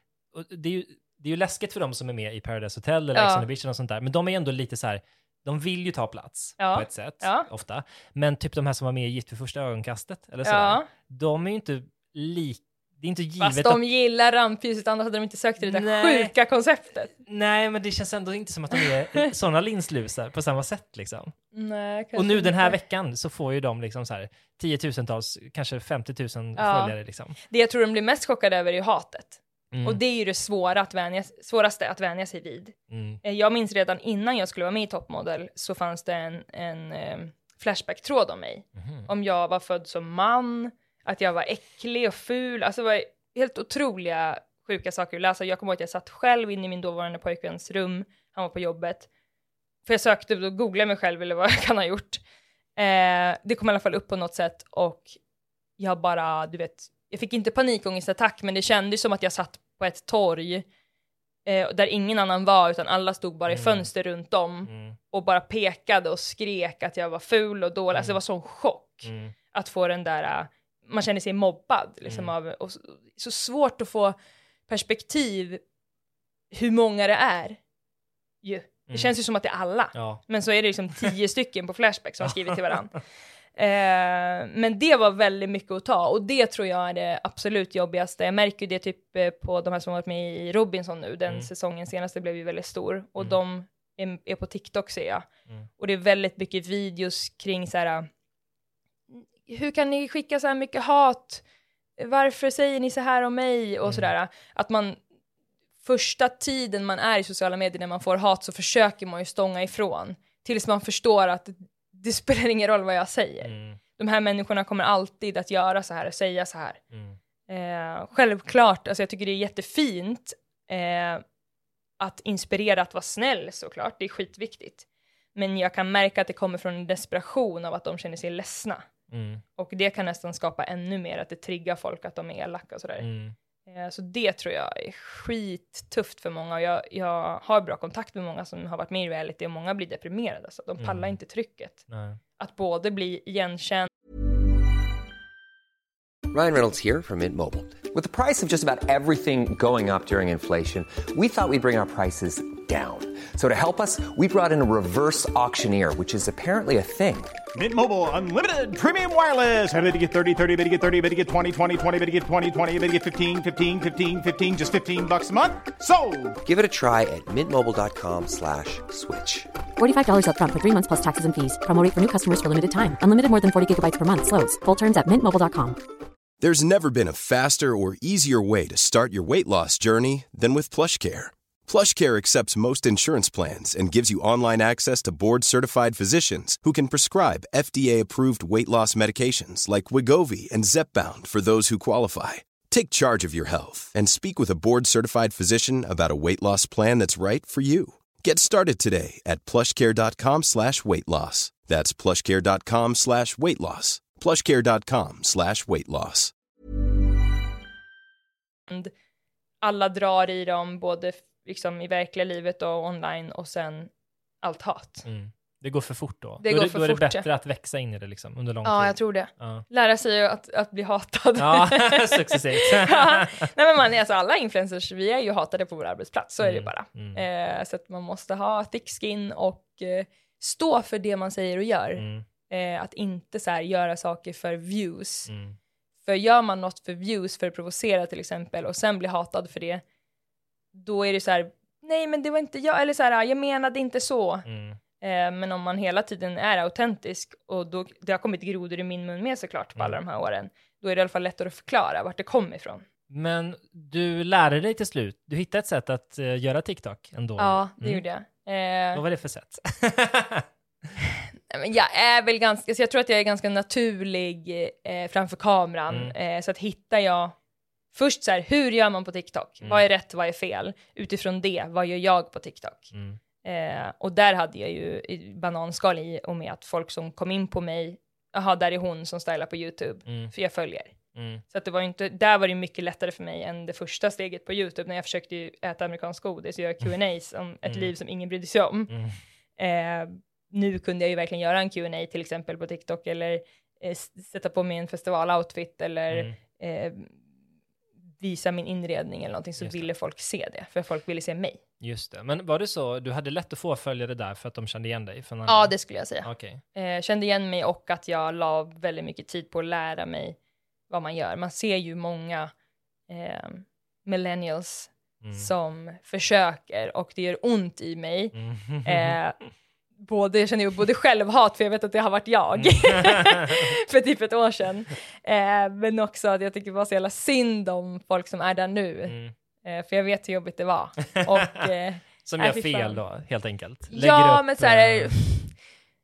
Det, är ju, det är ju läskigt för dem som är med i Paradise Hotel eller Ja. Ex on the Beach och sånt där, men de är ändå lite så här, de vill ju ta plats Ja. på ett sätt, Ja. ofta. Men typ de här som var med i Gift vid första ögonkastet, eller sådär, Ja. de är ju inte lik, det är inte givet Fast att... de gillar rampljuset, annars hade de inte sökt det där Nej. sjuka konceptet. Nej, men det känns ändå inte som att de är sådana linslusar på samma sätt liksom. Nej, Och nu den här inte. veckan så får ju de liksom så här tiotusentals, kanske 50 000 Ja. följare liksom. Det jag tror de blir mest chockade över är ju hatet. Mm. Och det är ju det svåra att vänja, svåraste att vänja sig vid. Mm. Eh, Jag minns redan innan jag skulle vara med i Toppmodell så fanns det en, en eh, Flashback-tråd om mig. Mhm. Om jag var född som man, att jag var äcklig och ful. Alltså det var helt otroliga sjuka saker att läsa. Jag kommer ihåg att jag satt själv inne i min dåvarande pojkväns rum, han var på jobbet. För jag sökte och googlade mig själv eller vad jag kan ha gjort. Eh, det kom i alla fall upp på något sätt och jag bara, du vet, jag fick inte panikångestattack men det kändes som att jag satt på ett torg eh, där ingen annan var utan alla stod bara i Mm. fönster runt om Mm. och bara pekade och skrek att jag var ful och dålig. Alltså det var sån chock Mm. att få den där, äh, man känner sig mobbad liksom Mm. av, och så, så svårt att få perspektiv hur många det är. Ju. Det Mm. känns ju som att det är alla. Ja. Men så är det liksom tio stycken på Flashback som har skrivit till varandra. Eh, men det var väldigt mycket att ta och det tror jag är det absolut jobbigaste. Jag märker ju det typ eh, på de här som varit med i Robinson nu, den Mm. säsongen senaste blev ju väldigt stor och Mm. de är, är på TikTok ser jag. Mm. Och det är väldigt mycket videos kring så här, hur kan ni skicka så här mycket hat? Varför säger ni så här om mig? Och Mm. sådär. Att man, första tiden man är i sociala medier när man får hat så försöker man ju stånga ifrån. Tills man förstår att det spelar ingen roll vad jag säger. Mm. De här människorna kommer alltid att göra så här och säga så här. Mm. Eh, självklart, alltså jag tycker det är jättefint eh, att inspirera att vara snäll såklart, det är skitviktigt. Men jag kan märka att det kommer från en desperation av att de känner sig ledsna. Mm. Och det kan nästan skapa ännu mer, att det triggar folk att de är elaka och sådär. Mm. Eh, så det tror jag är skittufft för många. Och jag, jag har bra kontakt med många som har varit med i reality och många blir deprimerade. Så de pallar Mm. inte trycket. Nej. Att både bli igenkänd Ryan Reynolds here from Mint Mobile. With the price of just about everything going up during inflation, we thought we'd bring our prices down. So to help us, we brought in a reverse auctioneer, which is apparently a thing. Mint Mobile unlimited premium wireless. Ready to get 30, 30, bit to get 30, bit to get 20, 20, 20, bit to get 20, 20, bit to get 15, 15, 15, 15 just 15 bucks a month. So, Give it a try at mintmobile.com slash switch. $45 upfront for three months plus taxes and fees. Promo rate for new customers for limited time. Unlimited more than 40 gigabytes per month. Slows. Full terms at mintmobile.com. There's never been a faster or easier way to start your weight loss journey than with PlushCare. PlushCare accepts most insurance plans and gives you online access to board-certified physicians who can prescribe FDA-approved weight loss medications like Wigovi and Zepbound for those who qualify. Take charge of your health and speak with a board-certified physician about a weight loss plan that's right for you. Get started today at plushcare.com slash weight loss. That's plushcare.com slash weight loss. plushcare.com slash weight loss. alla drar i dem, både liksom i verkliga livet och online och sen allt hat. Mm. Det går för fort då. Det då, går är för då är det fort, bättre ja. att växa in i det liksom under lång Ja, tid. jag tror det. Ja, Lära sig att, att bli hatad. ja successivt. Ja. Nej men man, alltså alla influencers, vi är ju hatade på vår arbetsplats, så är det Mm, bara. mm. Eh, så att man måste ha thick skin och eh, stå för det man säger och gör. Mm, Eh, att inte så här göra saker för views. mm, För gör man något för views, för att provocera till exempel, och sen blir hatad för det, då är det så här, nej men det var inte jag, eller så här, jag menade inte så. mm. Eh, men om man hela tiden är autentisk, och då, det har kommit grodor i min mun med såklart på alla Mm. de här åren, då är det i alla fall lättare att förklara vart det kommer ifrån. Men du lärde dig till slut. Du hittade ett sätt att eh, göra TikTok ändå. Ja, det Mm. gjorde jag. Eh, Vad var det för sätt? Men jag är väl ganska, så jag tror att jag är ganska naturlig eh, framför kameran. Mm. Eh, så att hittar jag först så här, hur gör man på TikTok? Mm. Vad är rätt, vad är fel? Utifrån det, vad gör jag på TikTok? Mm. Eh, och där hade jag ju bananskal i och med att folk som kom in på mig, jaha, där är hon som stylar på YouTube, Mm. för jag följer. Mm. Så att det var inte, där var det mycket lättare för mig än det första steget på YouTube när jag försökte ju äta amerikansk godis och göra Q&As om ett Mm. liv som ingen brydde sig om. Mm. Eh, nu kunde jag ju verkligen göra en Q&A till exempel på TikTok eller eh, sätta på mig en festivaloutfit eller Mm. eh, visa min inredning eller någonting så ville folk se det, för folk ville se mig. Just det. Men var det så, du hade lätt att få följare där för att de kände igen dig? Från andra? Ja, det skulle jag säga. Okej. Eh, kände igen mig och att jag la väldigt mycket tid på att lära mig vad man gör. Man ser ju många eh, millennials Mm. som försöker och det gör ont i mig. Mm. Eh, både, jag känner ju både självhat, för jag vet att det har varit jag Mm. för typ ett år sedan. Eh, men också att jag tycker det var så jävla synd om folk som är där nu. Mm. Eh, för jag vet hur jobbigt det var. Och, eh, Som gör fel då, helt enkelt. ja, upp, men så här, eh,